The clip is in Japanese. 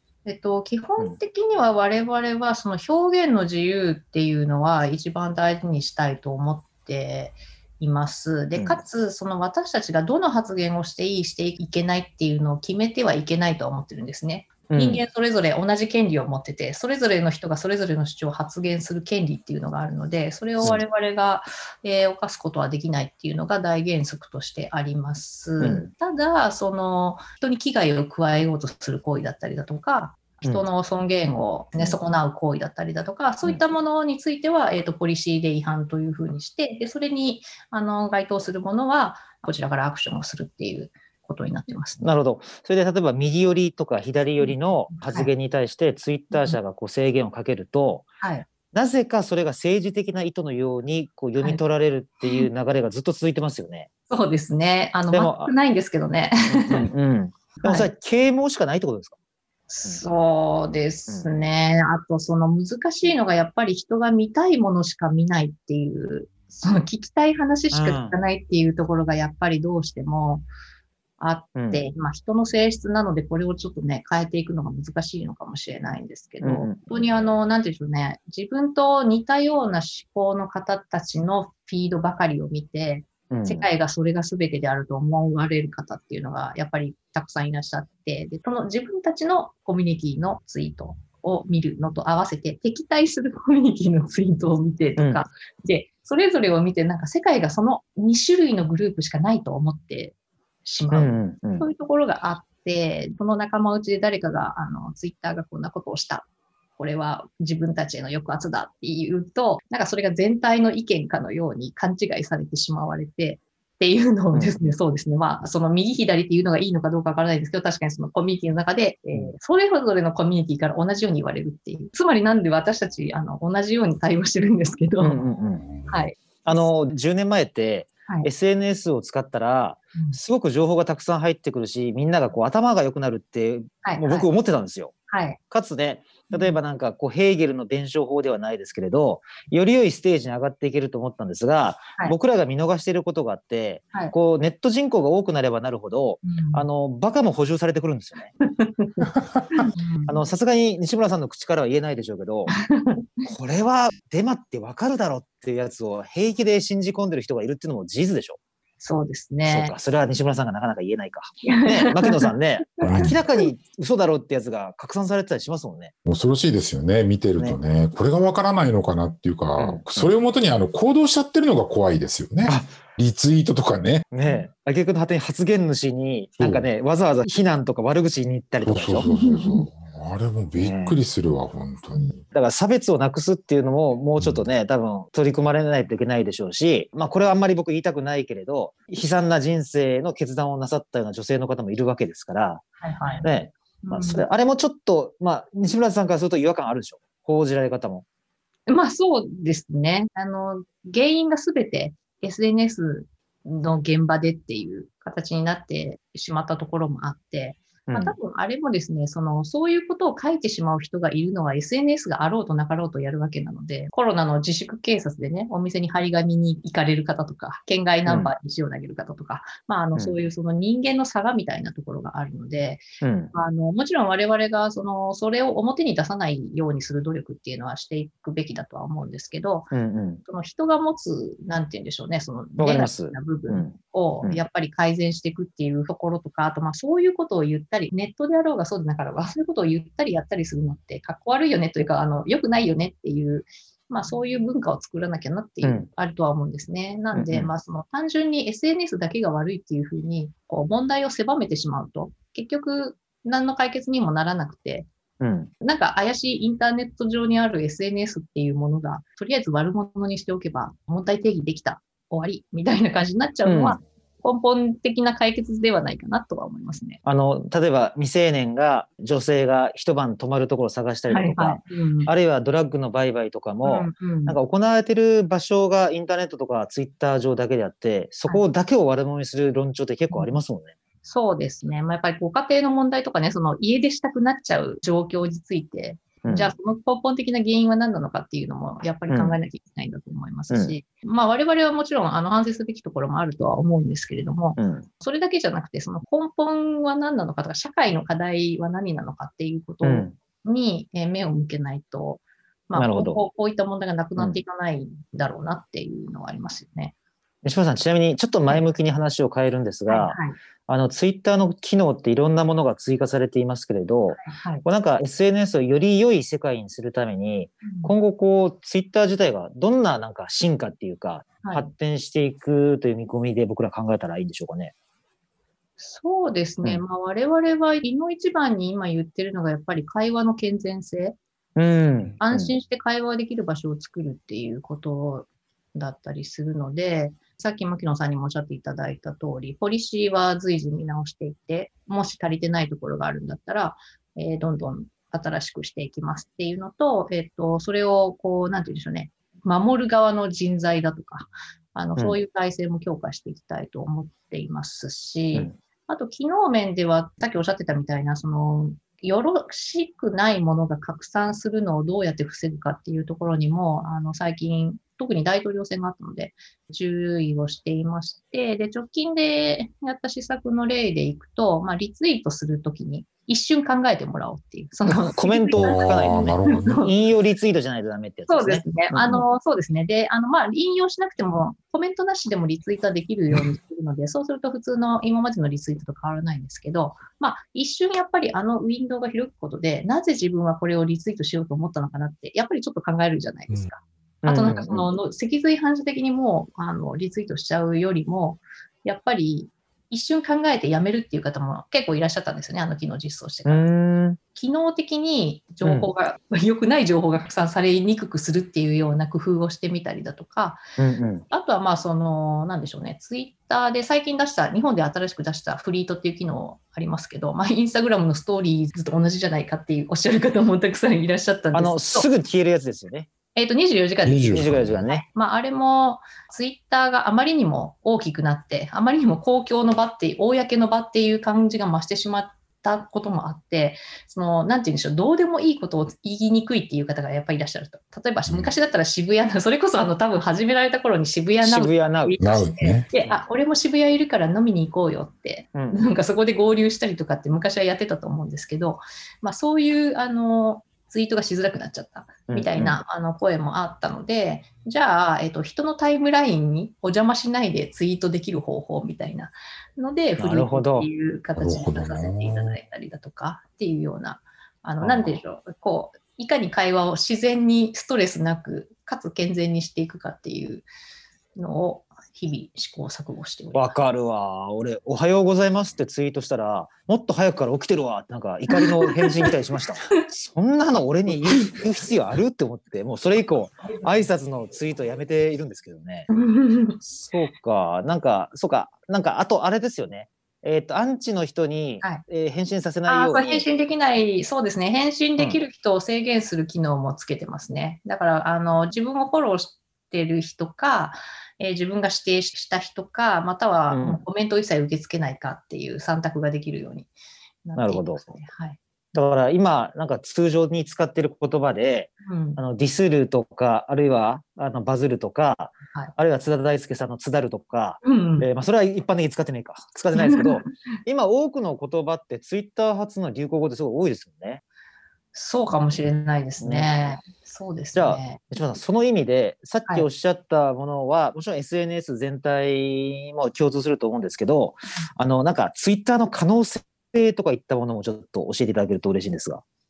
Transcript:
えっと、基本的には我々はその表現の自由っていうのは一番大事にしたいと思っています。で、うんかつ、その私たちがどの発言をしていい、していけないっていうのを決めてはいけないとは思ってるんですね。人間それぞれ同じ権利を持ってて、それぞれの人がそれぞれの主張を発言する権利っていうのがあるので、それを我々が、えー犯すことはできないっていうのが大原則としてあります。うん。ただ、その人に危害を加えようとする行為だったりだとか、人の尊厳を、ね、損なう行為だったりだとか、そういったものについては、えー、とポリシーで違反というふうにして、でそれにあの該当するものは、こちらからアクションをするっていうことになってます。なるほど。それで例えば右寄りとか左寄りの発言に対してツイッター社がこう制限をかけると、はい、なぜかそれが政治的な意図のようにこう読み取られるっていう流れがずっと続いてますよね。そうですね。あの、でも全くないんですけどね。うんうん。でもそれは啓蒙しかないってことですか、そうですね。あと、その難しいのが、やっぱり人が見たいものしか見ないっていう、その聞きたい話しか聞かないっていうところが、やっぱりどうしてもあうん。って、まあ人の性質なので、これをちょっとね、変えていくのが難しいのかもしれないんですけど、うんうん本当にあの、なんていうんでしょうね、自分と似たような思考の方たちのフィードばかりを見て、うん。世界がそれが全てであると思われる方っていうのがやっぱりたくさんいらっしゃって、で、その自分たちのコミュニティのツイートを見るのと合わせて、敵対する コミュニティのツイートを見てとか、で、それぞれを見て、なんか世界がその2種類のグループしかないと思ってしまう。うんうんうんそういうところがあって、その仲間内で誰かが、あの、ツイッターがこんなことをした。これは自分たちへの抑圧だっていうと、なんかそれが全体の意見かのように勘違いされてしまわれて、っていうのをですね、そうですね。まあ、その右左っていうのがいいのかどうかわからないですけど、確かにそのコミュニティの中で、えーそれぞれのコミュニティから同じように言われるっていう。つまりなんで私たち、あの、同じように対応してるんですけど、うんうんうんはい。あの10年前って、はい SNS を使ったらうんすごく情報がたくさん入ってくるしみんながこう頭が良くなるってはい。もう僕思ってたんですよ。はい。かつね例えばなんかこうヘーゲルの弁証法ではないですけれどより良いステージに上がっていけると思ったんですが、はい僕らが見逃していることがあって、はいこうネット人口が多くなればなるほどうんあのバカも補充されてくるんですよね。あのさすがに西村さんの口からは言えないでしょうけど これはデマってわかるだろうっていうやつを平気で信じ込んでる人がいるっていうのも事実でしょ。そうですそうね。かそれは西村さんがなかなか言えないか。ね牧野さんねうん 明らかに嘘だろうってやつが拡散されてたりしますもんね。恐ろしいですよね、見てるとね。これがわからないのかなっていうか、うんそれをもとにあの行動しちゃってるのが怖いですよねあ。リツイートとかね。ねえ、挙句の果てに発言主に、なんかね、わざわざ非難とか悪口言いに行ったりとかでしょ。そうそうそうそう。あれもびっくりするわ、本当に。だから差別をなくすっていうのももうちょっとね、多分取り組まれないといけないでしょうし、まあこれはあんまり僕言いたくないけれど、悲惨な人生の決断をなさったような女性の方もいるわけですから、はいはい。ね、まあうんそれ、あれもちょっと、まあ西村さんからすると違和感あるでしょ。報じられ方も。まあそうですね。あの、原因がすべて SNS の現場でっていう形になってしまったところもあって、うんまあ、多分あれもですね、その、そういうことを書いてしまう人がいるのは SNS があろうとなかろうとやるわけなので、コロナの自粛警察でね、お店に張り紙に行かれる方とか、県外ナンバーに石を投げる方とか、まあ、あの、うんそういうその人間の差がみたいなところがあるので、うん。あの、もちろん我々が、その、それを表に出さないようにする努力っていうのはしていくべきだとは思うんですけど、うんうん。その人が持つ、なんて言うんでしょうね、その、ネガティブな部分うん。をうんやっぱり改善していくっていうところとか、あとまあそういうことを言ったり、ネットであろうがそうでなかろうが、そういうことを言ったりやったりするのって、かっこ悪いよねというか、あの、良くないよねっていう、まあそういう文化を作らなきゃなっていう、うんあるとは思うんですね。なんで、うんうんまあその単純に SNS だけが悪いっていうふうに、こう問題を狭めてしまうと、結局何の解決にもならなくて、うん。なんか怪しいインターネット上にある SNS っていうものが、とりあえず悪者にしておけば、問題定義できた、終わり、みたいな感じになっちゃうのは、根本的な解決ではないかなとは思いますね。あの、例えば未成年が、女性が一晩泊まるところを探したりだとか、い。うんあるいはドラッグの売買とかも、うんうんなんか行われてる場所がインターネットとかツイッター上だけであって、そこだけを悪者にする論調って結構ありますもんね。そうですね。まあ、やっぱりご家庭の問題とかね、その家出したくなっちゃう状況について、うんじゃあその根本的な原因は何なのかっていうのもやっぱり考えなきゃいけないんだと思いますし、まあ我々はもちろんあの反省すべきところもあるとは思うんですけれども、うん。それだけじゃなくて、その根本は何なのかとか、社会の課題は何なのかっていうことうん。にえー目を向けないと、まあ、こういった問題がなくなっていかないんだろうなっていうのはありますよね。西村さん、ちなみにちょっと前向きに話を変えるんですが、はいはいあの、ツイッターの機能っていろんなものが追加されていますけれど、はいこうなんか SNS をより良い世界にするために、今後こう、ツイッター自体がどんななんか進化っていうか、はい発展していくという見込みで僕ら考えたらいいんでしょうかね。そうですね。うんまあ、我々は、いの一番に今言ってるのが、やっぱり会話の健全性。うん。安心して会話できる場所を作るっていうことだったりするので、さっき牧野さんにもおっしゃっていただいた通り、ポリシーは随時見直していって、もし足りてないところがあるんだったら、えーどんどん新しくしていきますっていうのと、えっ、と、それを、こう、なんて言うんでしょうね、守る側の人材だとか、あの、うん。そういう体制も強化していきたいと思っていますし、うん。あと、機能面では、さっきおっしゃってたみたいな、その、よろしくないものが拡散するのをどうやって防ぐかっていうところにも、あの、最近、特に大統領選があったので、注意をしていまして、で、直近でやった施策の例でいくと、まあ、リツイートするときに、一瞬考えてもらおうっていう、その、コメントを書かないとねなるほどね。引用リツイートじゃないとダメってやつでね。そうですすね。うんあの、そうですね。で、あの、まあ、引用しなくても、コメントなしでもリツイートはできるようにしてるので、そうすると普通の今までのリツイートと変わらないんですけど、まあ、一瞬やっぱりあのウィンドウが広くことで、なぜ自分はこれをリツイートしようと思ったのかなって、やっぱりちょっと考えるじゃないですか。あとなんかその、の脊髄反射的にもう、あの、リツイートしちゃうよりも、やっぱり一瞬考えてやめるっていう方も結構いらっしゃったんですよね、あの機能実装してうから。ん。機能的に情報が、良くない情報が拡散されにくくするっていうような工夫をしてみたりだとか、うんうん。あとはまあその、なんでしょうね、ツイッターで最近出した、日本で新しく出したフリートっていう機能ありますけど、まあインスタグラムのストーリーズと同じじゃないかっていうおっしゃる方もたくさんいらっしゃったんですあの、すぐ消えるやつですよね。えっ、と、24時間です。24 24時間ね。まあ、あれも、ツイッターがあまりにも大きくなって、あまりにも公共の場って、公の場っていう感じが増してしまったこともあって、その、なんて言うんでしょう、どうでもいいことを言いにくいっていう方がやっぱりいらっしゃると。例えば、うん昔だったら渋谷の、それこそあの、多分始められた頃に渋谷な渋谷ナウ。なうね。で、あ、俺も渋谷いるから飲みに行こうよって、うんなんかそこで合流したりとかって昔はやってたと思うんですけど、まあそういう、あの、ツイートがしづらくなっちゃったみたいな、あの声もあったので、じゃあ、えっと、人のタイムラインにお邪魔しないでツイートできる方法みたいなので、フリーっていう形で出させていただいたりだとかっていうような、あの、なんでしょう、こう、いかに会話を自然にストレスなく、かつ健全にしていくかっていうのを日々試行錯誤しております。わかるわ。俺、おはようございますってツイートしたら、もっと早くから起きてるわなんか怒りの返信来たりしました。そんなの俺に言う必要あるって思って、もうそれ以降、挨拶のツイートやめているんですけどね。そうか、なんか、そうか、なんか、あとあれですよね。えっ、と、アンチの人に、はいえー返信させないように。返信できない、そうですね。返信できる人を制限する機能もつけてますね。だから、あの、自分をフォローしてる人か、えー自分が指定した人か、またはコメントを一切受け付けないかっていう選択ができるようになっていますね。はい。だから今、なんか通常に使ってる言葉で、うんあのディスるとか、あるいはあのバズるとか、はいあるいは津田大介さんの津だるとか、うんうんえーまあ、それは一般的に使ってないか。使ってないですけど、今多くの言葉ってツイッター発の流行語ってすごい多いですよね。そうかもしれないですね。そうですじゃあ村さん、その意味で、さっはい。きおっしゃったものは、もちろん SNS 全体も共通すると思うんですけど、あの、なんかツイッターの可能性とかいったものもちょっと教えていただけると嬉しいんですが。